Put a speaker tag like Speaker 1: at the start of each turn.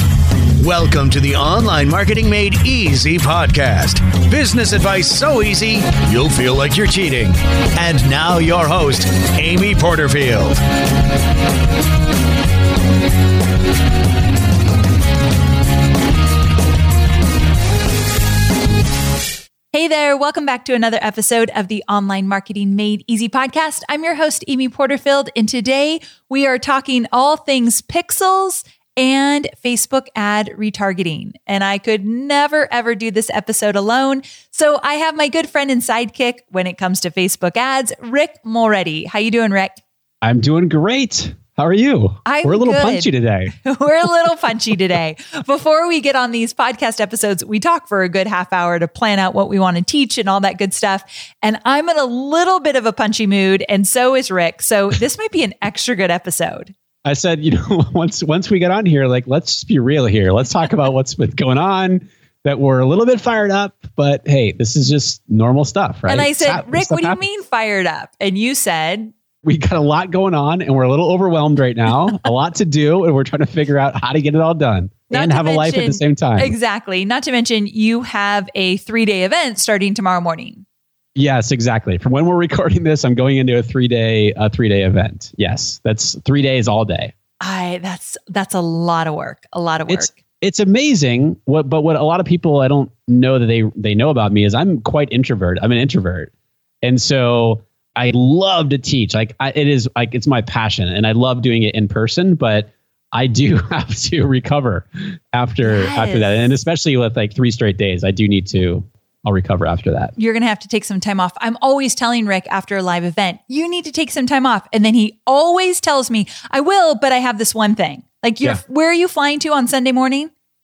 Speaker 1: Welcome to the Online Marketing Made Easy podcast. Business advice so easy, you'll feel like you're cheating. And now, your host, Amy Porterfield.
Speaker 2: Hey there, welcome back to another episode of the Online Marketing Made Easy podcast. I'm your host, Amy Porterfield, and today we are talking all things pixels and Facebook ad retargeting. And I could never ever do this episode alone. So I have my good friend and sidekick when it comes to Facebook ads, Rick Mulready. How you doing, Rick?
Speaker 3: I'm doing great. How are you?
Speaker 2: I'm
Speaker 3: We're a little
Speaker 2: good.
Speaker 3: punchy today.
Speaker 2: We're a little punchy today. Before we get on these podcast episodes, we talk for a good half hour to plan out what we want to teach and all that good stuff. And I'm in a little bit of a punchy mood, and so is Rick. So this might be an extra good episode.
Speaker 3: I said, you know, once once we get on here, like let's just be real here. Let's talk about what's been going on. That we're a little bit fired up, but hey, this is just normal stuff, right?
Speaker 2: And I said, Rick, what do you mean fired up? And you said,
Speaker 3: We got a lot going on, and we're a little overwhelmed right now. a lot to do, and we're trying to figure out how to get it all done
Speaker 2: Not
Speaker 3: and have a life at the same time.
Speaker 2: exactly. Not to mention, you have a three day event starting tomorrow morning.
Speaker 3: Yes, exactly. From when we're recording this, I'm going into a three day a three day event. Yes, that's three days all day.
Speaker 2: I that's that's a lot of work. A lot of work.
Speaker 3: It's it's amazing. What but what a lot of people I don't know that they they know about me is I'm quite introvert. I'm an introvert, and so I love to teach. Like I, it is like it's my passion, and I love doing it in person. But I do have to recover after after that, and especially with like three straight days, I do need to. I'll recover after that.
Speaker 2: you're going to have to take some time off. I'm always telling Rick after a live event, you need to take some time off. And then he always tells me, I will, but I have this one thing. Like, you're,
Speaker 3: Yeah.
Speaker 2: where are you flying to on Sunday morning?